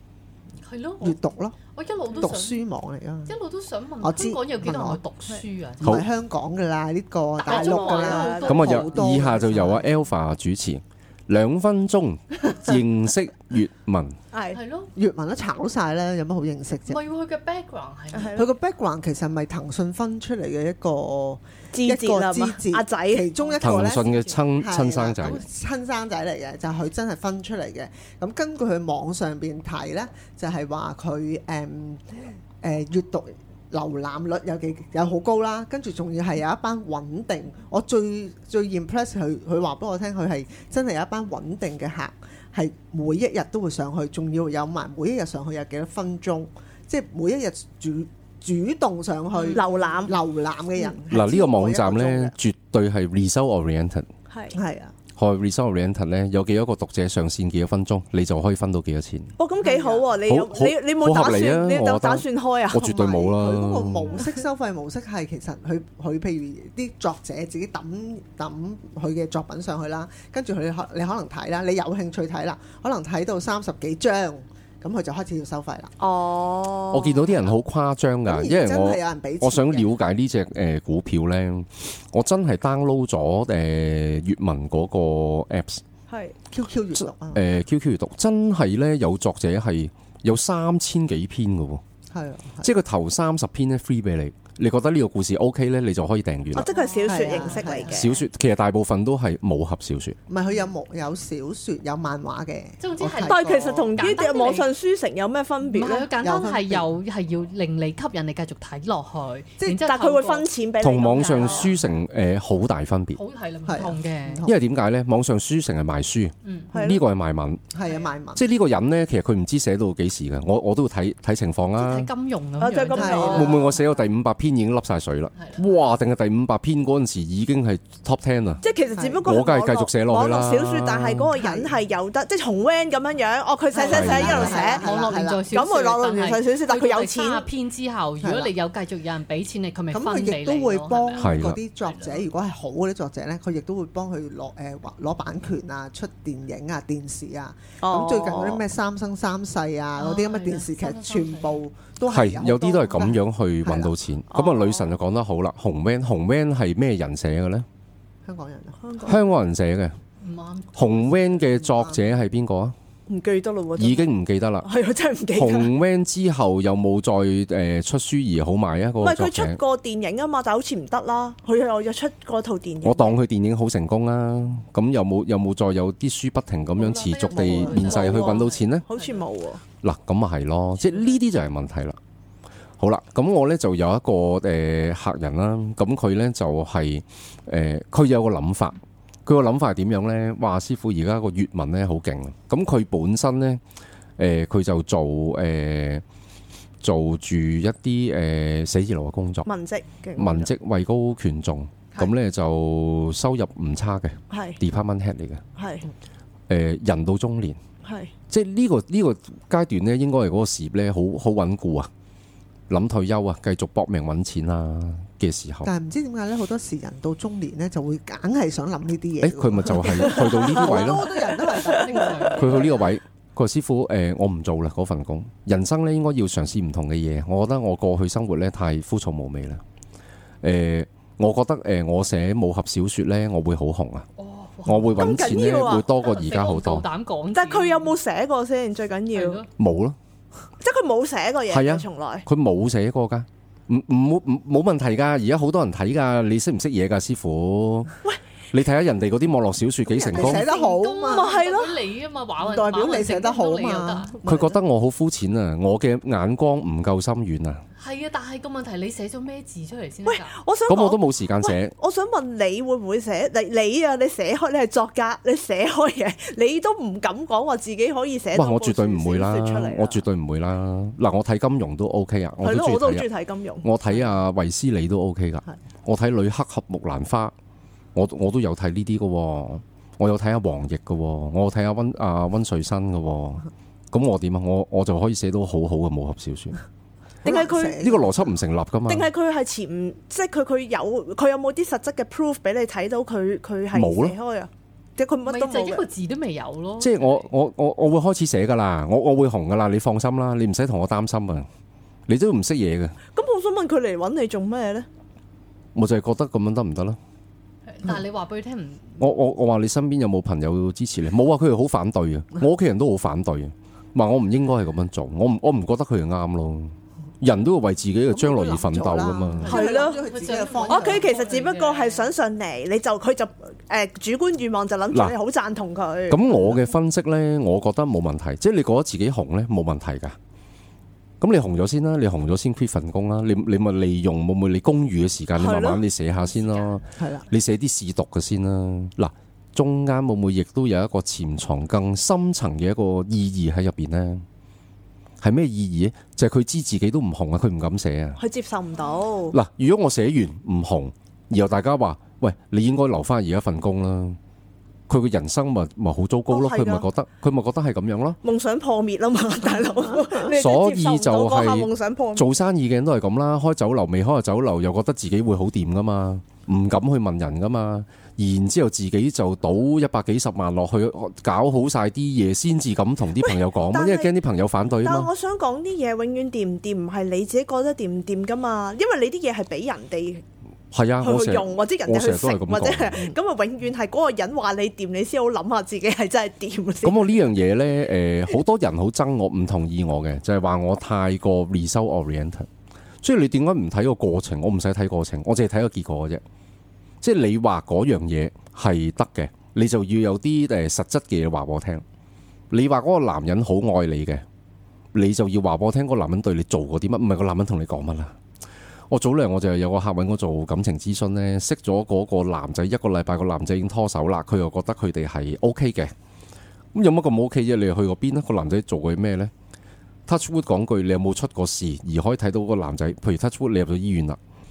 係咯，閱我讀咯，我一路讀都想書網嚟噶，一路都想問我知香港有幾多人問我去讀書啊？唔好係香港噶啦，呢個大陸噶啦，都咁好啊多由以下就由阿其實 Alpha 主持兩分 鐘認識粵文。係係咯，粵文都炒晒啦，有乜好認識唔啫？係喎佢嘅 background 係係佢咯，個 background 其實咪騰訊分出嚟嘅一個字一節個啦枝嘛節，阿仔其中一個騰咧。訊嘅親係親生仔啦，咁親生仔嚟嘅，就係佢真係分出嚟嘅。咁根據佢網上邊睇咧，就係話佢誒誒閱讀瀏覽率有幾有好高啦，跟住仲要係有一班穩定。我最最 impress 佢，佢話俾我聽，佢係真係有一班穩定嘅客，係每一日都會上去，仲要有埋每一日上去有幾多分鐘，即係每一日主主動上去瀏覽瀏覽嘅人。嗱呢個網站咧呢，，絕對係 result oriented。係。係啊，何 result oriented 呢？有幾多個讀者上線幾多分鐘，你就可以分到幾多錢。哦，咁幾好喎！你有好好你你冇打好合算，理啊你我覺有得打算開啊？我絕對冇啦佢嗰個模式收費模式係其實佢佢譬如啲作者自己抌抌佢嘅作品上去啦，跟住佢可你可能睇啦，你有興趣睇啦，可能睇到三十幾章，咁佢就開始要收費啦。哦，我見到啲人好誇張㗎，咁因而為真我係有人俾錢嘅我想了解呢只誒股票呢，我真係 download 咗誒粵文嗰個 apps，係 QQ 閲讀啊誒、，QQ 閱讀真係呢，有作者係有三千幾篇嘅喎，係啊，係即係佢頭三十篇呢 free 俾你，你覺得呢個故事 OK 呢，你就可以訂閱哦，啦。即係小説形式嚟嘅。小説其實大部分都係武俠小説，唔係佢有冇有小説有漫畫嘅，總之係我睇過但係其實同呢簡單啲嚟網上書城有咩唔分別係佢咧？簡單係有係要令你吸引你繼續睇落去，即係然之後但係佢會透過分錢俾你。啊同網上書城誒好、大分別。好係啦，唔係啊同唔嘅，同因為點解呢？網上書城係賣書，嗯，係咯呢個係賣文，係啊賣文，即係呢個人呢，其實佢唔知寫到幾時嘅。我我都要睇睇情況即啦係。睇金融咁啊樣即係啫金嘛，融會唔會我寫到第五百篇已經笠晒水啦？係哇！定係第五百篇嗰陣時已經係 top ten 啊啦。即係其實只不過我梗係係繼續寫落去啦網絡小説，但係嗰個人係有得，即係紅 van 咁樣樣。哦，佢寫寫寫係一路係寫，網絡連載小咁佢落落連載小説，但係佢有錢。卅篇之後，如果你有繼續有人俾錢你，佢咪咁分佢俾亦你都會咯幫係咪啊係啦嗰啲作者，如果係好嗰啲作者咧，佢亦都會幫佢攞誒攞版權啊、出電影啊、電視啊。咁最近嗰啲咩三生三世啊，嗰啲咁嘅電視劇哦係啊，全部都係有啲都係咁樣。樣去揾到錢。係啦咁啊，哦女神就講得好啦。紅 van 紅 van 係咩人寫嘅呢？香港人啊，香港香港人寫嘅。唔啱，紅 van 嘅作者係邊個啊？唔記得嘞喎，已經唔記得啦。係我真係唔記得。紅 van 之後有冇再誒出書而好賣啊？嗰唔個係作佢出者，過電影啊嘛，但係好似唔得啦。佢又有出過套電影。我當佢電影好成功啦。咁有冇有冇再有啲書不停咁樣持續地面世去揾到錢呢？好似冇喎。嗱，咁咪係咯，即係呢啲就係問題啦。好啦，咁我呢就有一個誒、呃客人啦，咁佢呢就係誒佢有個諗法，佢個諗法係點樣呢？哇，師傅而家個粵文呢好勁啊，咁佢本身呢，誒、佢就做誒、呃做住一啲誒、呃寫字樓嘅工作，文職嘅文職位高權重，係咁呢就收入唔差嘅係 department head 嚟嘅，誒、呃係人到中年。係即係呢、個呢、個階段咧，應該係嗰個事業咧，好好穩固啊，諗退休啊，繼續搏命揾錢啦嘅時候，但係唔知點解咧，好多時人到中年咧就會梗係想諗呢啲誒嘢㗎喎。佢咪就 係去到呢啲位好咯，多人都係咁正常佢去呢個位，佢話師傅誒、我唔做啦嗰份工，人生咧應該要嘗試唔同嘅嘢，我覺得我過去生活咧太枯燥無味啦，誒、我覺得誒、我寫武俠小説咧，我會好紅啊，哦我會揾錢咁緊咧要啊會多過而家好我多唔夠，膽講，但係佢有冇寫過先？最緊係要咯冇咯，即係佢冇寫過嘢，係啊佢從來佢冇寫過㗎，唔唔冇冇問題㗎。而家好多人睇㗎，你識唔識嘢㗎，師傅？喂，你睇下人哋嗰啲網絡小説幾成人哋功，寫得好嘛咪咪係咯你啊嘛，華唔運代表你寫得好華運成功都你又嘛得。佢覺得我好膚淺啊，我嘅眼光唔夠深遠啊，係係啊，但係個問題你寫咗咩字出嚟先得喂㗎？我想咁我講都冇時間寫。我想問你會唔會寫？你你啊，你寫開，你係作家，你寫開嘢，你都唔敢講話自己可以寫到哇！我絕對唔會啦本小說出嚟，啊我絕對唔會啦。嗱，我睇金融都 OK 啊，我都係咯，我都中好意中睇意啊。睇金融。我睇啊維斯利都 OK 噶係，我睇女黑俠木蘭花，我我都有睇呢啲嘅喎，我有睇下黃奕嘅喎，我有睇下温 啊温瑞生嘅喎，咁我點啊？我我就可以寫到好好嘅武俠小説。定係佢呢個邏輯唔成立噶嘛？定係佢係潛，即係佢佢有佢有冇啲實質嘅 proof 俾你睇到佢佢係冇咯寫開啊？即係佢乜咪都就係一冇個嘅。字都未有咯。即係我我我我會開始寫噶啦，我我會紅噶啦，你放心啦，你唔使同我擔心啊，你都唔識嘢嘅，咁我想問佢嚟揾你做咩咧？我就係覺得咁樣得唔得啦？但嗯係你話俾佢聽唔我我我話你身邊有冇朋友支持你？冇啊，佢哋好反對 啊，我屋企人都好反對啊，話我唔應該係咁樣做，我唔我唔覺得佢哋啱咯。人都要為自己嘅將來而奮鬥噶嘛。係係咯，咯佢自己嘅方我向佢其實只不過係想上嚟，你就佢就誒、呃主觀願望就諗嗱住你好贊同佢。咁我嘅分析呢，我覺得冇問題，即係你覺得自己紅呢，冇問題㗎。咁你紅咗先啦，你紅咗先 quit 份工啦，你你咪利用會唔會你公餘嘅時間，你係咯慢慢你寫下先咯，係啦，你寫啲試讀嘅先啦。嗱，中間會唔會亦都有一個潛藏更深層嘅一個意義喺入邊呢？係咩意義？就係佢知自己都唔紅啊，佢唔敢寫啊。佢接受唔到，嗱，如果我寫完唔紅，然後大家話：喂，你應該留翻而家份工啦。佢個人生咪咪好糟糕咯，哦佢係㗎咪、覺得佢咪覺得係咁樣咯。夢想破滅啦啊 嘛，大佬。你你所以接受唔到就嗰下係夢想破滅。做生意嘅人都係咁啦，開酒樓未開過酒樓，又覺得自己會好掂噶嘛，唔敢去問人噶嘛，然之後自己就賭一百幾十萬落去，搞好晒啲嘢先至咁同啲朋友講嘛，但因為係驚啲朋友反對啊但嘛。我想講啲嘢永遠掂唔掂，唔係你自己覺得掂唔掂噶嘛，因為你啲嘢係俾人哋係啊，我去成去用，日或者人我哋成去日食，都係咁或者講係 咁啊，永遠係嗰個人話你掂，你先好諗下自己係真係掂先 咁。我呢樣嘢呢，誒、好多人好憎我，唔同意我嘅，就係、話我太過 result oriented。所以你點解唔睇個過程？我唔使睇過程，我淨係睇個結果嘅啫。即係你話嗰樣嘢係得嘅，你就要有啲誒實質嘅嘢話我聽。你話嗰個男人好愛你嘅，你就要話我聽嗰個男人對你做過啲乜，唔係個男人同你講乜啦。我早兩日我就有個客揾我做感情諮詢呢，識咗嗰個男仔一個禮拜，個男仔已經拖手啦，佢又覺得佢哋係 OK 嘅。咁有乜咁 OK 啫？你又去過邊咧？啊個男仔做過咩呢 t o u c h w o o d 講句，你有冇出過事而可以睇到個男仔？譬如 t o u c h w o o d 你入咗醫院啦，